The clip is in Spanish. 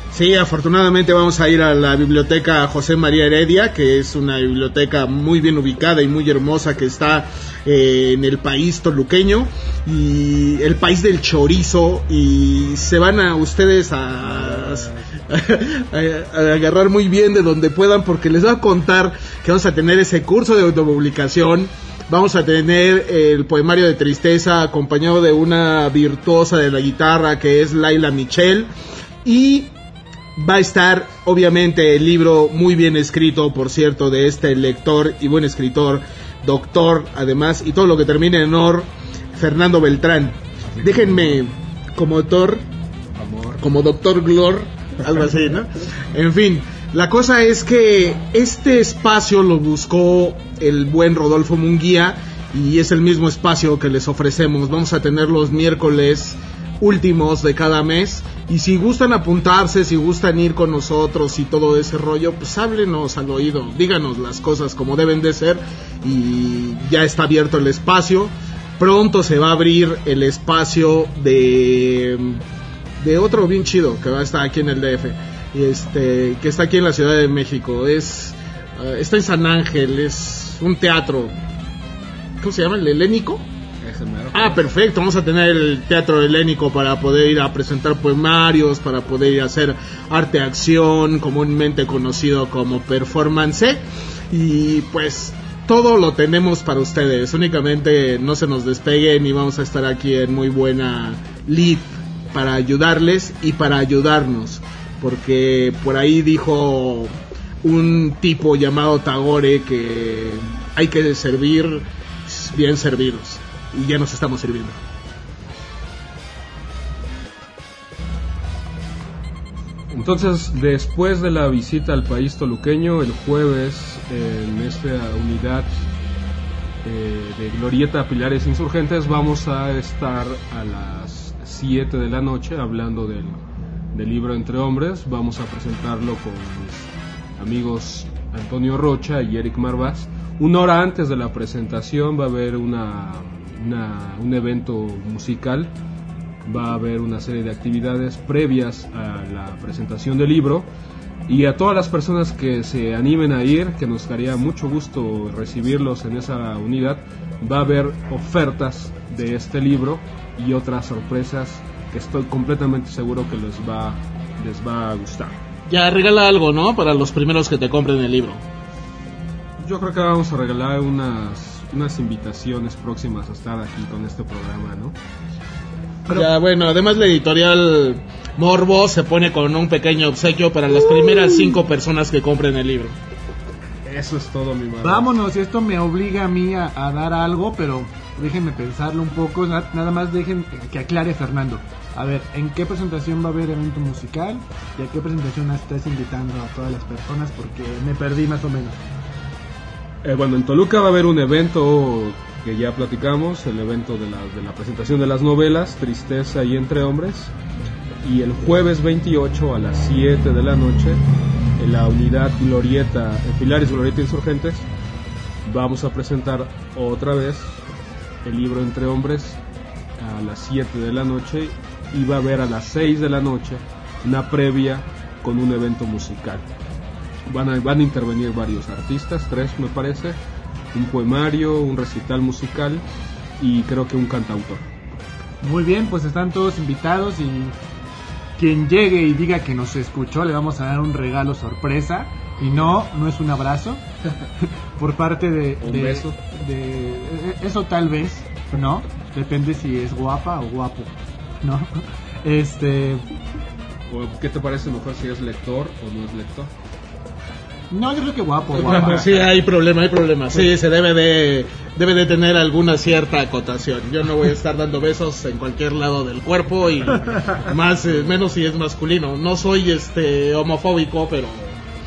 Sí, afortunadamente vamos a ir a la biblioteca José María Heredia, que es una biblioteca muy bien ubicada y muy hermosa que está eh, en el país toluqueño y el país del chorizo y se van a ustedes a, agarrar muy bien de donde puedan porque les voy a contar que vamos a tener ese curso de autopublicación. Vamos a tener el poemario de tristeza acompañado de una virtuosa de la guitarra que es Laila Michel. Y va a estar obviamente el libro muy bien escrito, por cierto, de este lector y buen escritor, doctor además, y todo lo que termine en or, Fernando Beltrán. Déjenme como autor, como doctor Glor, algo así, ¿no? En fin, la cosa es que este espacio lo buscó el buen Rodolfo Munguía y es el mismo espacio que les ofrecemos. Vamos a tener los miércoles últimos de cada mes y si gustan apuntarse, si gustan ir con nosotros y todo ese rollo, pues háblenos al oído, díganos las cosas como deben de ser y ya está abierto el espacio. Pronto se va a abrir el espacio de de otro bien chido que va a estar aquí en el DF, este, que está aquí en la Ciudad de México. Es, eh, está en San Ángel, es un teatro. ¿Cómo se llama? ¿El helénico? Ah, perfecto. Vamos a tener el teatro helénico para poder ir a presentar poemarios, para poder ir a hacer arte acción, comúnmente conocido como performance. Y pues todo lo tenemos para ustedes. Únicamente no se nos despeguen y vamos a estar aquí en muy buena lead para ayudarles y para ayudarnos. Porque por ahí dijo un tipo llamado Tagore que hay que servir bien servidos. Y ya nos estamos sirviendo. Entonces, después de la visita al país toluqueño, el jueves, en esta unidad eh, de Glorieta Pilares Insurgentes, vamos a estar a las 7 de la noche hablando del, del libro Entre Hombres. Vamos a presentarlo con mis amigos Antonio Rocha y Eric Marvaz. Una hora antes de la presentación va a haber una, una- un evento musical va a haber una serie de actividades previas a la presentación del libro y a todas las personas que se animen a ir, que nos daría mucho gusto recibirlos en esa unidad, va a haber ofertas de este libro y otras sorpresas que estoy completamente seguro que les va, les va a gustar. Ya regala algo, ¿no? Para los primeros que te compren el libro. Yo creo que vamos a regalar unas, unas invitaciones próximas a estar aquí con este programa, ¿no? Ya, bueno, además la editorial Morbo se pone con un pequeño obsequio para las primeras cinco personas que compren el libro. Eso es todo, mi madre. Vámonos, y esto me obliga a mí a, a dar algo, pero déjenme pensarlo un poco. na- Nada más dejen que aclare Fernando. A ver, ¿en qué presentación va a haber evento musical? ¿Y a qué presentación estás invitando a todas las personas? Porque me perdí más o menos. Eh, bueno, en Toluca va a haber un evento que ya platicamos, el evento de la, de la presentación de las novelas, Tristeza y Entre Hombres. Y el jueves 28 a las 7 de la noche, en la unidad Glorieta, en Pilares Glorieta Insurgentes, vamos a presentar otra vez el libro Entre Hombres a las 7 de la noche y va a haber a las 6 de la noche una previa con un evento musical. Van a, van a intervenir varios artistas, tres me parece, un poemario, un recital musical y creo que un cantautor. Muy bien, pues están todos invitados y quien llegue y diga que nos escuchó le vamos a dar un regalo sorpresa. Y no, no es un abrazo por parte de... Un de- beso. de- eso tal vez, ¿no? Depende si es guapa o guapo, ¿no? Este... ¿O ¿Qué te parece mejor si es lector o no es lector? No, yo creo que guapo, guapa. Sí, hay problema, hay problema. Sí, se debe de, debe de tener alguna cierta acotación. Yo no voy a estar dando besos en cualquier lado del cuerpo y más, eh, menos si es masculino. No soy este homofóbico, pero